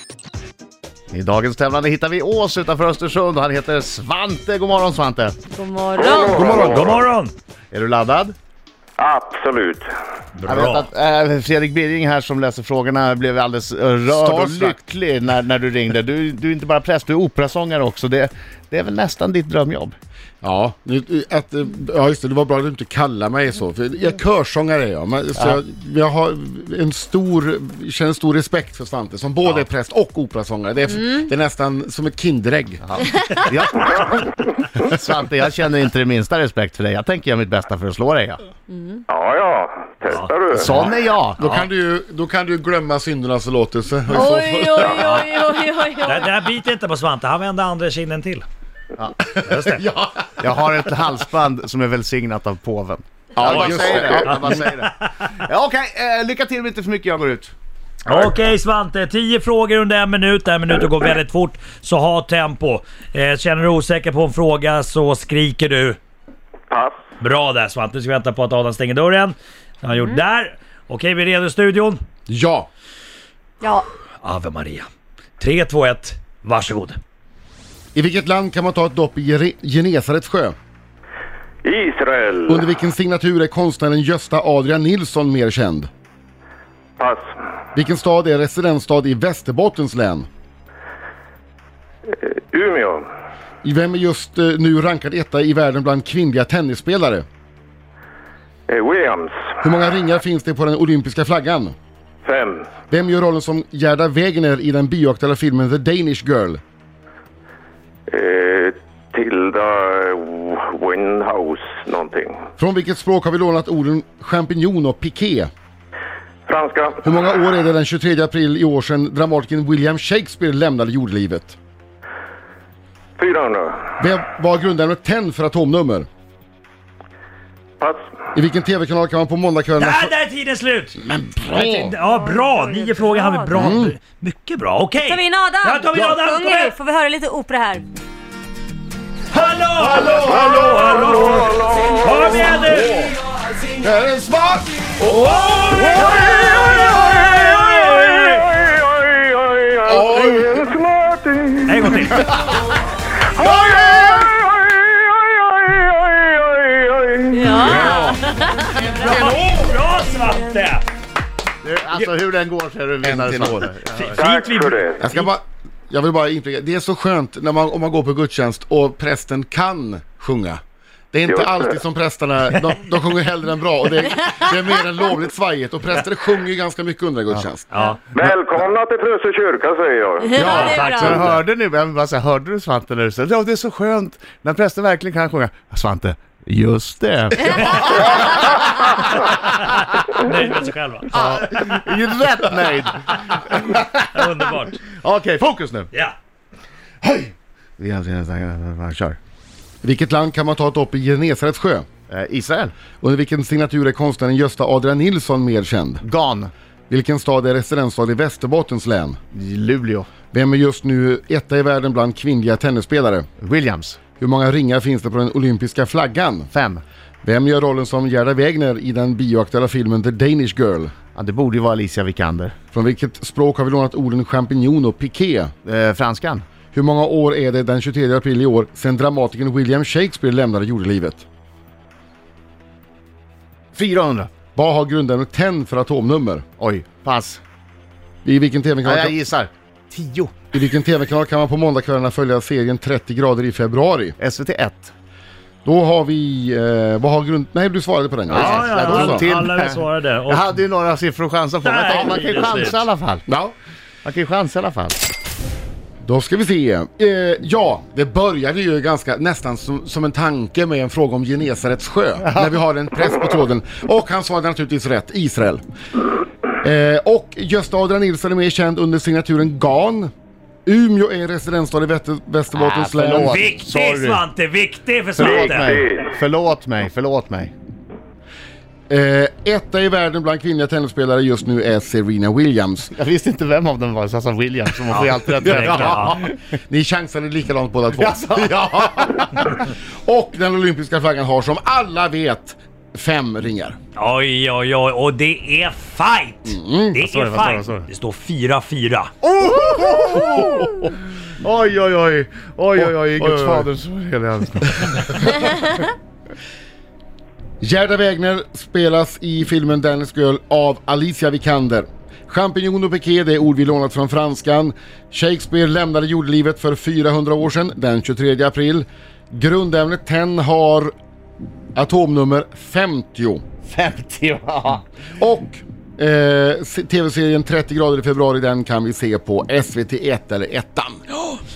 I dagens tävlande hittar vi Ås utanför Östersund och han heter Svante. God morgon Svante! God morgon! God morgon, god morgon! Är du laddad? Absolut. Jag vet Bra. att eh, Fredrik Birring här som läser frågorna blev alldeles eh, rörd och Starstruck. lycklig när, när du ringde. Du, du är inte bara präst, du är operasångare också. Det, det är väl nästan ditt drömjobb? Ja, nu- att, ja just det, det var bra att du inte kallade mig så. För jag körsångare är jag, men, så jag, jag har en stor, känner stor respekt för Svante som både är präst och operasångare. Det är, Mm. det är nästan som ett Kinderägg. Jag, Svante, jag känner inte det minsta respekt för dig. Jag tänker göra mitt bästa för att slå dig. Ja. Ja, ja. Testar du. Sån är jag! Då, kan du, ju- då kan du ju glömma syndernas förlåtelse. Oj, oj, oj, oj, oj, Det, oj. det här biter inte på Svante, han vände andra kinden till. Just det. Ja, Jag har ett halsband som är välsignat av påven. ja Jag just säger det. det. Jag bara säger det. Ja, Okej, eh, lycka till med inte för mycket. Jag går ut. Okej Svante, 10 frågor under en minut. En minut går väldigt fort, så ha tempo. Eh, känner du osäker på en fråga så skriker du. Pass. Bra där Svante, nu ska vi vänta på att Adam stänger dörren. Det har han gjort där. Okej, vi är redo i studion. Ja. Ja, Ave Maria. 3, 2, 1, varsågod. I vilket land kan man ta ett dopp i Gere- Genesarets sjö? Israel. Under vilken signatur är konstnären Gösta Adrian Nilsson mer känd? Pass. Vilken stad är residensstad i Västerbottens län? Eh, Umeå. Vem är just eh, nu rankad etta i världen bland kvinnliga tennisspelare? Eh, Williams. Hur många ringar finns det på den olympiska flaggan? Fem. Vem gör rollen som Gerda Wegener i den bioaktuella filmen The Danish Girl? Eh, Tilda eh, Windhouse någonting. Från vilket språk har vi lånat orden champignon och piqué? Franska. Hur många år är det den 23 april i år sedan dramatikern William Shakespeare lämnade jordlivet? 400. Vem var grundämnet TEN för atomnummer? Pass. I vilken TV-kanal kan man på måndagskvällarna... Där, där är tiden slut! Bra! Ja, bra! Mm. Oj, Nio frågor hann vi bra. Mycket bra, okej! tar vi in Adam! Ja, tar vi in Adam! Kom Sjunger vi, igen! får vi höra lite opera här. Hallå! Hallå, hallå, hallå! Kom igen nu! Det här är en svart! Oj, oj, oj, oj. Oj! En gång till. Ja, Bra Svante! Du, Alltså hur den går så är du vinnare Äntligen. Svante. Ja. Fint Tack vi... för det. Jag ska bara... Jag vill bara inflika, det är så skönt när man, om man går på gudstjänst och prästen kan sjunga. Det är inte Jo, det är alltid det. som prästerna, de, de sjunger hellre än bra och det är, det är mer än lovligt svajigt och präster sjunger ju ganska mycket under gudstjänst. Ja. Välkomna till Frösö kyrka säger jag. ja det är tack bra. så Men hörde ni, jag vill bara säga, hörde du Svante när du sa ja, det är så skönt när prästen verkligen kan sjunga? Svante, just det! Nöjd med sig själva. Jag är rätt nöjd! Underbart. Okej, fokus nu! Ja. Vi har- Kör. I vilket land kan man ta ett dopp i Genesarets sjö? Eh, Israel, Under vilken signatur är konstnären Gösta Adrian Nilsson mer känd? Gan, Vilken stad är residensstad i Västerbottens län? Luleå, Vem är just nu etta i världen bland kvinnliga tennisspelare? Williams, Hur många ringar finns det på den olympiska flaggan? fem. Vem gör rollen som Gerda Wegener i den bioaktuella filmen The Danish Girl? Ja, det borde ju vara Alicia Vikander. Från vilket språk har vi lånat orden champignon och piqué? Eh, franskan, Hur många år är det den 23 april i år sedan dramatikern William Shakespeare lämnade jordelivet? 400. Vad har grundämnet TEN för atomnummer? Oj, pass. I vilken Ja, TV-kanal jag kan, gissar. 10. i vilken TV-kanal kan man på måndagskvällarna följa serien 30 grader i februari? SVT 1. Då har vi... Eh, vad har grund... Nej, du svarade på den. Ja, ja, Då så. till. alla, alla vi svarade. Och Jag hade ju några siffror att chansa på, men Nej, ja, man kan ju det är slut. chansa i alla fall. ja. Man kan ju chansa i alla fall. Då ska vi se. Eh, ja, det började ju ganska nästan som, som en tanke med en fråga om Genesarets sjö. När vi har en press på tråden. Och han svarade naturligtvis rätt, Israel. Eh, och Gösta Adrian Nilsson är mer känd under signaturen GAN. Umeå är residensstad i Vätter- Västerbottens Ah, län. förlåt. Viktig Sorry. Svante! Viktig för Förlåt Svante! mig, förlåt mig, förlåt mig. Eh, etta i världen bland kvinnliga tennisspelare just nu är Serena Williams. Jag visste inte vem av dem var, så jag sa Williams, så man får ju alltid rätt direkt, räkna. ja. Ni chansade likadant båda två. Jaså? Ja. Och den olympiska flaggan har som alla vet fem ringar. Oj, oj, oj. Och det är fight! det är Vad står det? Vad står det? Vad fight. står det? Det står 4-4. Oj, oj, oj. Oj, oj, oj. Oj, oj, oj. Guds faders heliga ande. Gerda Wägner spelas i filmen Dennis Girl av Alicia Vikander. Champignon och piké, det är ord vi lånat från franskan. Shakespeare lämnade jordelivet för 400 år sedan, den 23 april. Grundämnet tenn har atomnummer 50. 50 va? Och eh, se- tv-serien 30 grader i februari, den kan vi se på SVT1 eller ettan.